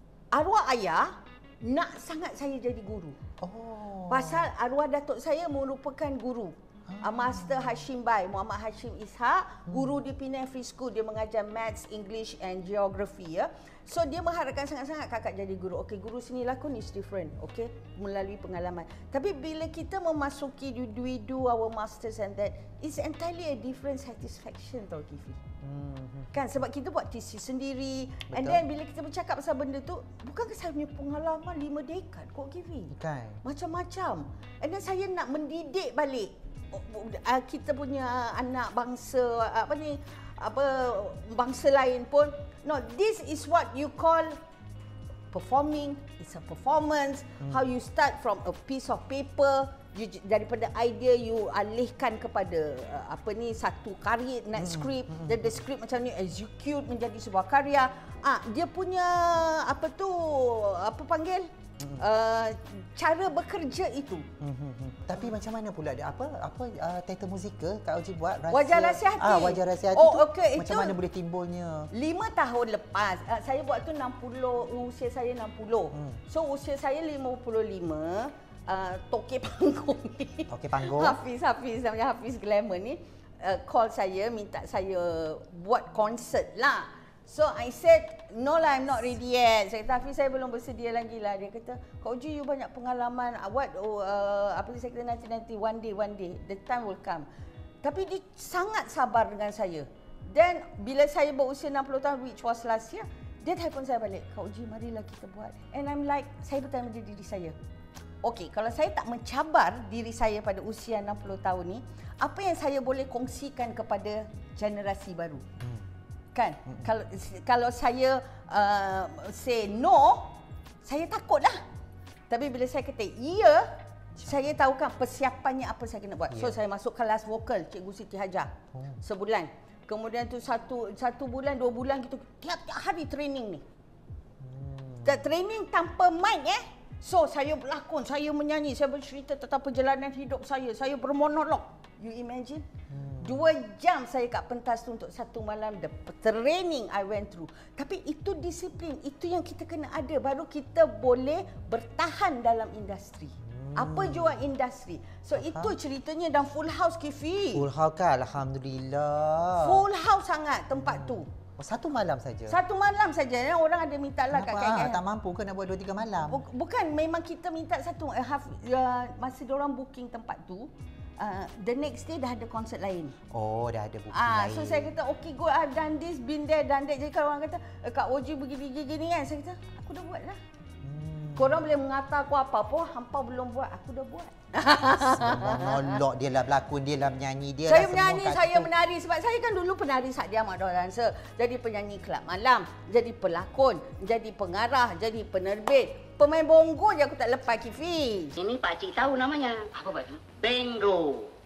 arwah ayah nak sangat saya jadi guru. Oh. Pasal arwah datuk saya merupakan guru. Ah. Master Hashim Bai, Muhammad Hashim Ishak, guru di Penang Free School. Dia mengajar Maths, English and Geography ya. So dia mengharapkan sangat-sangat kakak jadi guru. Okey, guru seni lakon is different, okey, melalui pengalaman. Tapi bila kita memasuki we do our masters and that, it's entirely a different satisfaction tau Kifi. Hmm. Kan sebab kita buat thesis sendiri Betul. and then bila kita bercakap pasal benda tu bukankah saya punya pengalaman lima dekad kok Kifi? Kan. Macam-macam. And then saya nak mendidik balik uh, kita punya anak bangsa apa ni apa bangsa lain pun no this is what you call performing, it's a performance. Hmm. How you start from a piece of paper, you, daripada idea you alihkan kepada uh, apa ni satu karya net hmm. script, hmm. dan the script macam ni execute menjadi sebuah karya. Ah, dia punya apa tu apa panggil? uh, cara bekerja itu. Hmm, Tapi macam mana pula dia apa apa uh, teater musikal Kak Oji buat rahsia Wajah Rahsia Hati. Ah wajah rahsia hati oh, tu. Okay. Macam itu mana boleh timbulnya? Lima tahun lepas uh, saya buat tu 60 usia saya 60. Hmm. So usia saya 55 uh, toke panggung ni. Toke panggung. Hafiz Hafiz namanya Hafiz Glamour ni uh, call saya minta saya buat konsert lah. So I said, no lah, I'm not ready yet. Saya kata, Hafiz saya belum bersedia lagi lah. Dia kata, Kak Uji, you banyak pengalaman. Uh, what, oh, uh, apa saya kata nanti-nanti, one day, one day. The time will come. Tapi dia sangat sabar dengan saya. Then, bila saya berusia 60 tahun, which was last year, dia telefon saya balik. Kak Uji, marilah kita buat. And I'm like, saya bertanya pada diri saya. Okey, kalau saya tak mencabar diri saya pada usia 60 tahun ni, apa yang saya boleh kongsikan kepada generasi baru? Hmm kan hmm. kalau kalau saya uh, say no saya takutlah tapi bila saya kata iya saya tahu kan persiapannya apa saya kena buat yeah. so saya masuk kelas vokal cikgu Siti Hajar oh. sebulan kemudian tu satu satu bulan dua bulan gitu tiap-tiap hari training ni hmm. training tanpa mic eh so saya berlakon saya menyanyi saya bercerita tentang perjalanan hidup saya saya bermonolog you imagine hmm. Dua jam saya kat pentas tu untuk satu malam the training I went through. Tapi itu disiplin, itu yang kita kena ada baru kita boleh bertahan dalam industri. Hmm. Apa jua industri? So Aha. itu ceritanya dan full house Kifi. Full house kan alhamdulillah. Full house sangat tempat hmm. tu. Oh, satu malam saja. Satu malam saja. Ya, orang ada minta lah kat KL. Tak mampu ke nak buat dua tiga malam? Bukan, memang kita minta satu. Uh, half, uh, masa orang booking tempat tu, uh, the next day dah ada konsert lain. Oh, dah ada bukti uh, lain. So saya kata, okay go, I've done this, been there, done that. Jadi kalau orang kata, eh, Kak Oji begini-begini kan, saya kata, aku dah buat lah. Korang boleh mengata aku apa pun, hampa belum buat, aku dah buat. Monolog dia lah berlakon, dia lah menyanyi, dia saya lah menyanyi, semua saya menari. Sebab saya kan dulu penari Sadia Mak Dancer. Jadi penyanyi kelab malam, jadi pelakon, jadi pengarah, jadi penerbit. Pemain bongo je aku tak lepas Kifi. Ini Pak Cik tahu namanya. Apa Pak Cik?